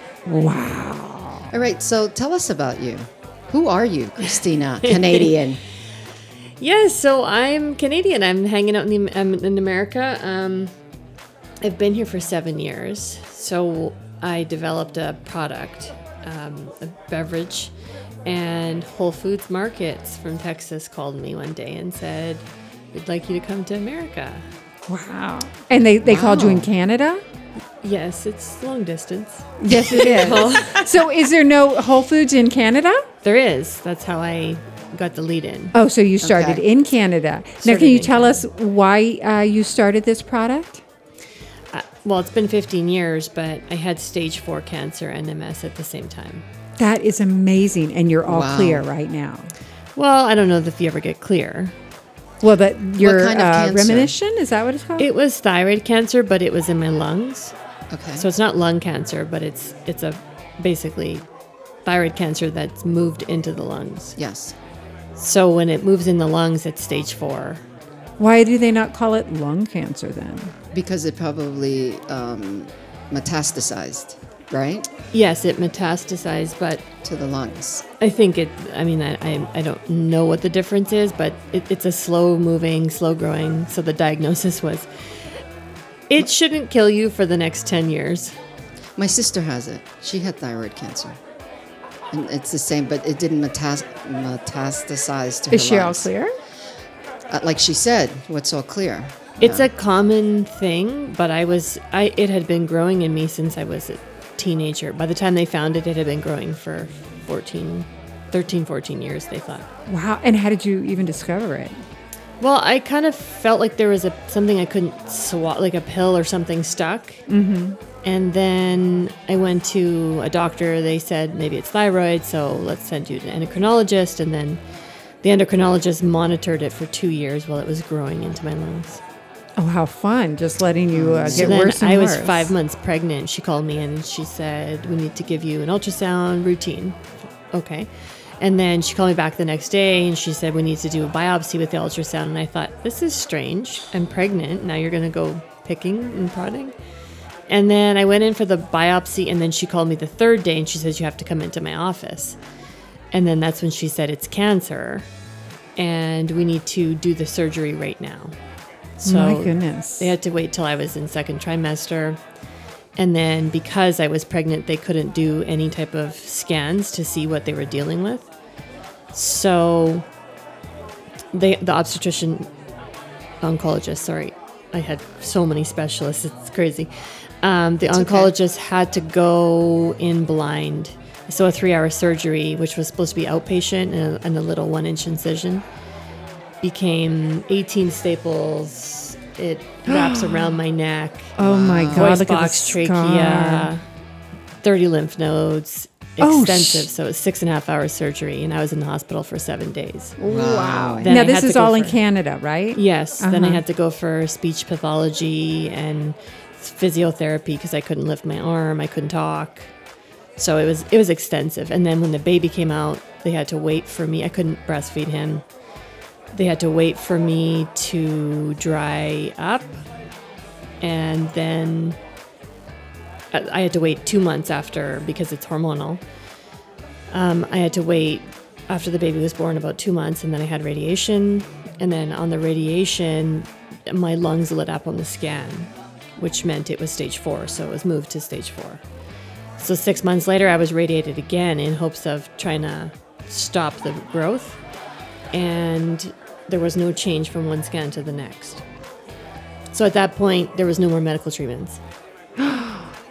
Wow. All right, so tell us about you. Who are you, Christina? Canadian. Yes, so I'm Canadian. I'm hanging out in, the, um, in America. Um, I've been here for seven years. So I developed a product, um, a beverage, and Whole Foods Markets from Texas called me one day and said, We'd like you to come to America. Wow. And they they called you in Wow. Canada. Yes, it's long distance. Yes, it is. so is there no Whole Foods in Canada? There is. That's how I got the lead in. Oh, so you started Okay. in Canada. now, Started can you in tell us why uh, you started this product? Uh, well, it's been 15 years, but I had stage four cancer and MS at the same time. That is amazing, and you're all Wow. clear right now. Well, I don't know if you ever get clear. Well, that your kind of uh, cancer? reminiscence is that what it's called? It was thyroid cancer, but it was in my lungs. Okay. So it's not lung cancer, but it's it's a basically thyroid cancer that's moved into the lungs. yes. So when it moves in the lungs, it's stage four. Why do they not call it lung cancer then? Because it probably um, metastasized. right? Yes, it metastasized, but To the lungs. I think it. I mean, I, I, I don't know what the difference is, but it, it's a slow moving, slow growing. So the diagnosis was, it shouldn't kill you for the next ten years. My sister has it. She had thyroid cancer. And it's the same, but it didn't metas- metastasize to her Is she all lungs. clear? Uh, like she said, what's all clear? It's a common thing, but I was I it had been growing in me since I was a teenager. By the time they found it, it had been growing for 14 13 14 years, they thought. Wow. And how did you even discover it? Well, I kind of felt like there was a something I couldn't swat, like a pill or something stuck. Mm-hmm. And then I went to a doctor. They said maybe it's thyroid, so let's send you to an endocrinologist. And then the endocrinologist monitored it for two years while it was growing into my lungs. Oh, how fun. Just letting you uh, So get then worse and I worse. was five months pregnant. She called me and she said, We need to give you an ultrasound routine. Okay. And then she called me back the next day and she said, We need to do a biopsy with the ultrasound. And I thought, This is strange. I'm pregnant. Now you're going to go picking and prodding. And then I went in for the biopsy and then she called me the third day and she says, You have to come into my office. And then that's when she said, It's cancer and we need to do the surgery right now. So My goodness. they had to wait till I was in second trimester. And then because I was pregnant, they couldn't do any type of scans to see what they were dealing with. So they the obstetrician oncologist, sorry. I had so many specialists, it's crazy. Um, the okay. oncologist had to go in blind. So a three hour surgery, which was supposed to be outpatient and a, and a little one inch incision became 18 staples. It wraps around my neck. Oh my God! voice Look at box, this trachea, 30 lymph nodes. Oh, sh- Extensive. so it was six and a half hour surgery, and I was in the hospital for seven days. Wow. Then now I this had to is go all in for- Canada, right? Yes. Then I had to go for speech pathology and physiotherapy because I couldn't lift my arm, I couldn't talk. So it was it was extensive. And then when the baby came out, they had to wait for me. I couldn't breastfeed him. They had to wait for me to dry up. And then uh, I I had to wait 2 months after because it's hormonal. Um, I had to wait after the baby was born about two months, and then I had radiation. And then on the radiation, my lungs lit up on the scan, which meant it was stage four, so it was moved to stage four. So six months later, I was radiated again in hopes of trying to stop the growth, and there was no change from one scan to the next. So at that point, there was no more medical treatments.